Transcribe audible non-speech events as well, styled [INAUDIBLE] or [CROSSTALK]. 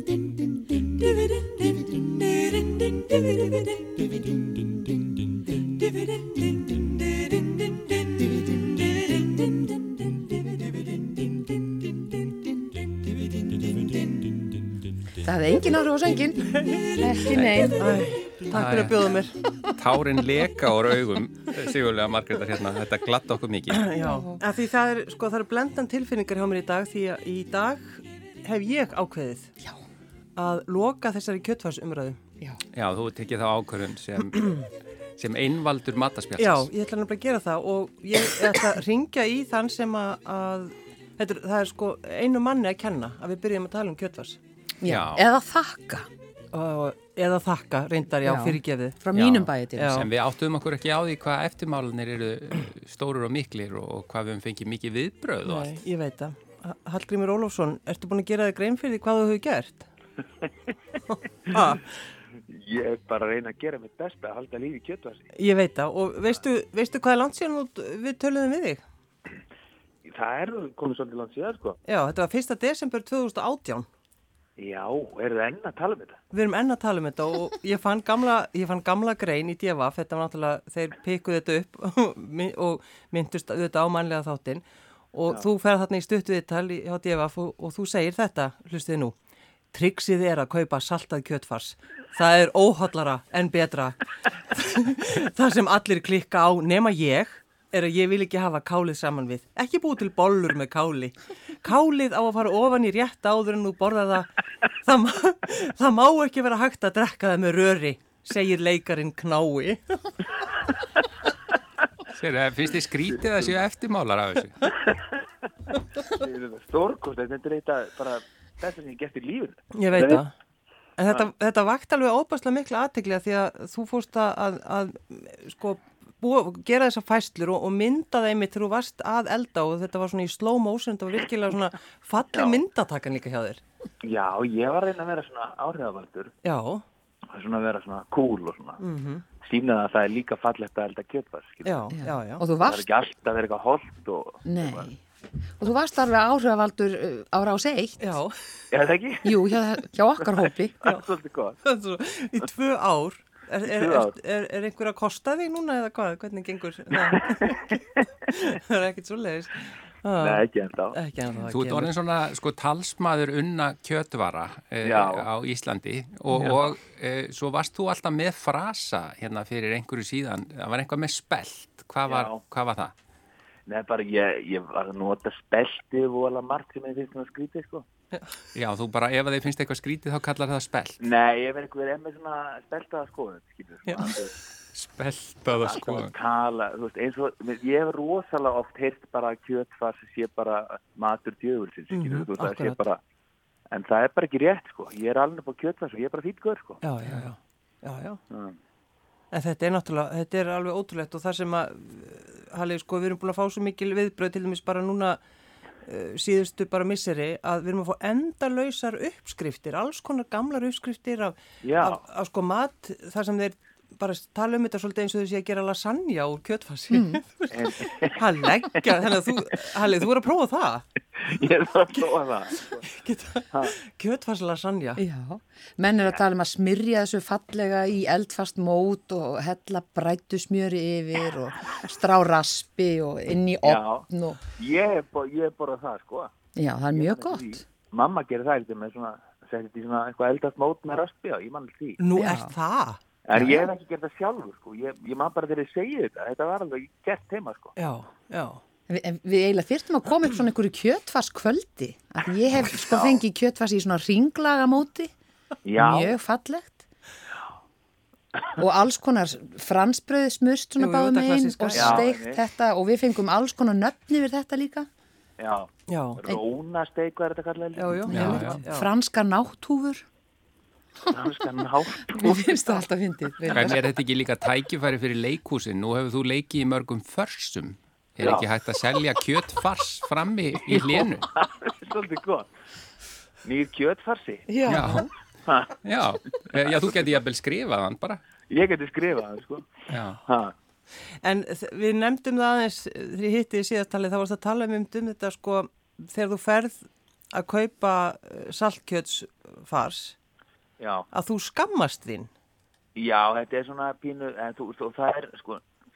Það hefði engin áhrif á söngin. Ekki neinn. Takk fyrir að bjóða mér tárin leka úr augum sigurlega Margreðar hérna, þetta glatt okkur mikið Já, af því það er, sko, það er blendan tilfinningar hjá mér í dag því að í dag hef ég ákveðið Já. að loka þessari kjöttfarsumræðu. Já. Já, þú tekið þá ákvörðun sem, sem einvaldur Já, mataspjallins ég ætla nefnilega að gera það og ég ætla að ringja í þann sem að, að þetta, er- það er sko einu manni að kenna að við byrjum að tala um kjöttfars Já. Eða þakka og, eða þakka reyndar, já, Já. fyrirgefið. frá Já. mínum bæði til Já. þess. sem við áttum okkur ekki á því hvað eftirmálanir eru eh, stórir og miklir og og hvað við höfum fengið mikið viðbröð og Nei, allt. ég veit það. Ha- Hallgrímur Ólofsson, ertu búin að gera þig grein fyrir því hvað þú hefur gert? [LAUGHS] ha, Ég er bara að reyna að gera mitt besta að halda lífi í kjötvarsi. ég veit það og veistu, veistu hvað er langt síðan þú- við töluðum við þig? Það er komið svolítið langt síðan, sko. Já, þetta var 1. desember 2018. Já, eru þið enn að tala [LAUGHS] um þetta? Við erum enn að tala um þetta og ég fann gamla, ég fann gamla grein í DFF, þetta var náttúrulega, þeir pikkuð þetta upp [LAUGHS] mi- og myndust auðvitað á mannlega þáttinn og þú fer þarna í stuttu viðtal í- hjá DFF og, og þú segir þetta, hlustið nú, triksið er að kaupa saltað kjötfars, það er óhóllara en betra, það sem allir klikka á nema ég er að ég vil ekki hafa kálið saman við. Ekki búið til bollur með káli. Kálið á að fara ofan í rétt áður en þú borða það. Það, má, það má ekki vera hægt að drekka það með röri, segir leikarin knái. Sér, eh, finnst þið skrítið að séu eftirmálar af [LAUGHS] þessu? Þetta er stórkost, þetta er eitt að bara besta sem ég hef gert í lífinu. Ég veit það. En þetta, þetta vakt alveg óbærslega mikla aðteglega því að þú fórst að, að, að sko, búa, gera þessar fæslur og, og mynda þeim þegar þú varst að elda og þetta var svona í slow motion, þetta var virkilega svona falli myndatakan líka hjá þér. Já, ég var að reyna að vera svona áhrifavaldur, Já, svona að vera svona cool og svona. Mm -hmm. Sýna það að það er líka fallegt að elda kjötvarsi. skilur. já, já, já. Og þú Það er varst, ekki alltaf, það er eitthvað holdt og... nei, og þú varst alveg áhrifavaldur uh, á rás 1, Já, [LAUGHS] Er það ekki? jú, hjá, hjá okkar hópi. [LAUGHS] Það er svolítið gott. Svo, í tvö ár. Er, er, tvö er, ár. er, er einhver að kosta þig núna eða hvað? Hvernig [LAUGHS] gengur? Það [LAUGHS] það er ekkert svo leiðis. Nei, ekki ennþá. Ekki en það Þú ert orðin svona sko talsmaður unna kjötvara e, Já. á Íslandi og, og e, svo varst þú alltaf með frasa hérna fyrir einhverju síðan, það var eitthvað með spelt, hvað var, Já. hvað var það? Nei, bara ég, ég var að nota spelti og alveg margt sem ég finnst svona skrítið, sko. Já, þú bara, ef að þið finnst eitthvað skrítið þá kallar það spelt. Nei, ég verð einhver enn með svona speltaða skoðun, skilur. Svona, þú veist, Speltaða Alltaf að Sko, tala, þú veist, eins og, ég hef rosalega oft heyrt bara að kjötfars sé bara matur djöfulsins, skilur, Mhm, þú veist, það sé akkurat. bara, en það er bara ekki rétt, sko. Ég er alveg upp á kjötfars og ég er bara fýtgur, sko. [LAUGHS] Já, já, já. já, já. En þetta er náttúrulega, þetta er alveg ótrúlegt og það sem að, uh, Halli, sko, við erum búin að fá svo mikil viðbröð til dæmis bara núna uh, síðustu bara misseri að við erum að fá endalausar uppskriftir, alls konar gamlar uppskriftir af, Já. af, af sko mat, þar sem þeir bara tala um þetta svolítið eins og þessi að gera lasagna úr kjötfassi. [LAUGHS] Mm. Halli, ekki, þannig að þú, Halli, þú er að prófa það. Ég er bara að prófa það. sko. Geta- Kjötfass lasagna. Já, menn er að tala um að smyrja þessu fallega í eldfast mót og hella brættu smjöri yfir og strá raspi og inn í opn og, Ég hef bo- ég hef borðað það, sko. já, það er Ég mjög man eftir gott. því. Mamma gerir það eitthvað með svona, setti þetta í svona eitthvað eldast mót með raspi á, ég mann því. Nú Já. er það. En ég hef ekki gert það sjálfur, sko. Ég, ég man bara þegar ég segi þetta, þetta var alveg gert heima, sko. Já, já. En Við, en við eiginlega þyrftum að koma upp svona einhverju kjötfars kvöldi. Ég hef sko fengið kjötfars í svona ringlaga móti, Já, mjög fallegt. Og alls konar fransbröði smurst svona Jú, jú, báðum þetta einn klassíska. og Já, steikt einmitt. þetta og við fengum alls konar nöfni við þetta líka. já, Já, rónasteik, hvað er þetta kallað? já, já, Já, einmitt, já. já. franska nátthúfur Franska nátt. mér [LAUGHS] finnst það alltaf fyndið En reyndar. er þetta ekki líka tækifæri fyrir leikhúsin? Nú hefur þú leikið í mörgum försum. Er Já. ekki hægt að selja kjötfars frammi í hlénu? Svolítið gott. Nýr kjötfarsi. Já, Já. Já. Eh, Já, þú geti jafnvel skrifað hann bara. Ég geti skrifað það, sko. Já. Ha. En þ- við nefndum það aðeins, þegar ég hitti í síðastalið, þá varst að tala um, um þetta sko, þegar þú ferð að kaupa eh, saltkjötsfars, Já. að þú skammast þín. Já, þetta er svona pínu, en þú, þú, það er sko,